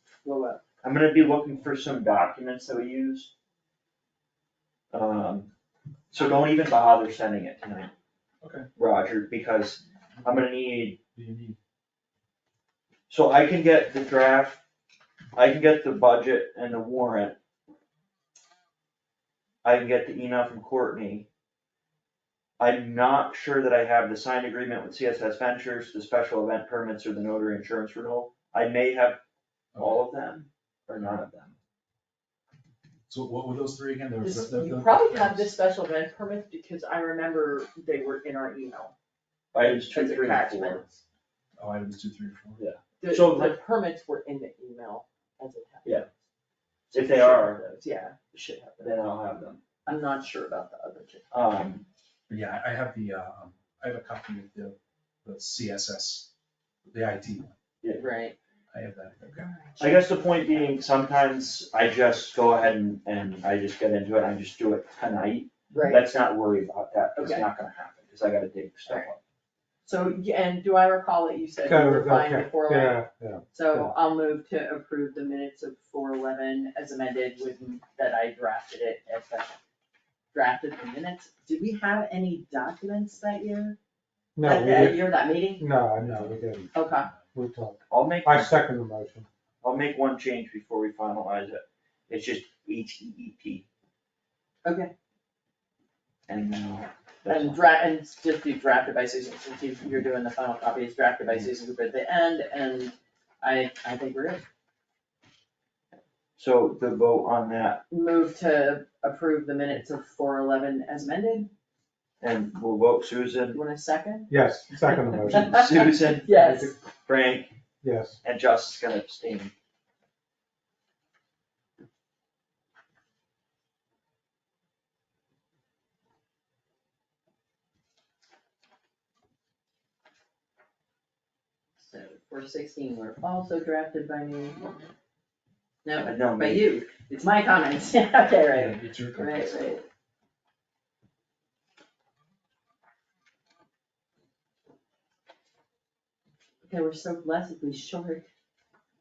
blow up, I'm gonna be looking for some documents that we use. Um, so don't even bother sending it tonight. Okay. Roger, because I'm gonna need, Do you need? so I can get the draft, I can get the budget and the warrant. I can get the email from Courtney. I'm not sure that I have the signed agreement with CSS Ventures, the special event permits or the notary insurance renewal. I may have all of them or none of them. So what were those three again? There was This, the- the- you the- probably have this special event permit because I remember they were in our email. Items two, as three, and four. attachments. Oh, items two, three, and four. The, So the permits were in the email as attachments. Yeah. If they are, Yeah, you should have that. then I'll have them. I'm not sure about the other two. Um, But yeah, I I have the, uh, um, I have a copy of the, the CSS, the IT one. right? I have that. Okay. I guess the point being, sometimes I just go ahead and, and I just get into it, I just do it tonight. Right, Let's not worry about that, 'cause it's Okay. not gonna happen, cause I gotta dig stuff up. so, yeah, and do I recall that you said you were fine with four eleven? So I'll move to approve the minutes of four eleven as amended with, that I drafted it as the drafted the minutes. Did we have any documents that year? No, That- we That didn't, year, that meeting? no, no, we didn't, Okay, we talked, I'll make, I second the motion, I'll make one change before we finalize it. It's just H E E P. Okay. And now. that's And all. dra, and just be drafted by Susan, since you- you're doing the final copy, it's drafted Mm-hmm. by Susan Cooper at the end, and I, I think we're good. So the vote on that, Move to approve the minutes of four eleven as amended, and we'll vote you Susan, want a second? yes, second the motion, Susan, Yes. Frank, yes, and Justin's gonna abstain. So four sixteen were also drafted by me. No, No, by me. you, it's my comments, yeah, okay, right, Yeah, It's your right, right. Okay, we're so blessed, we short.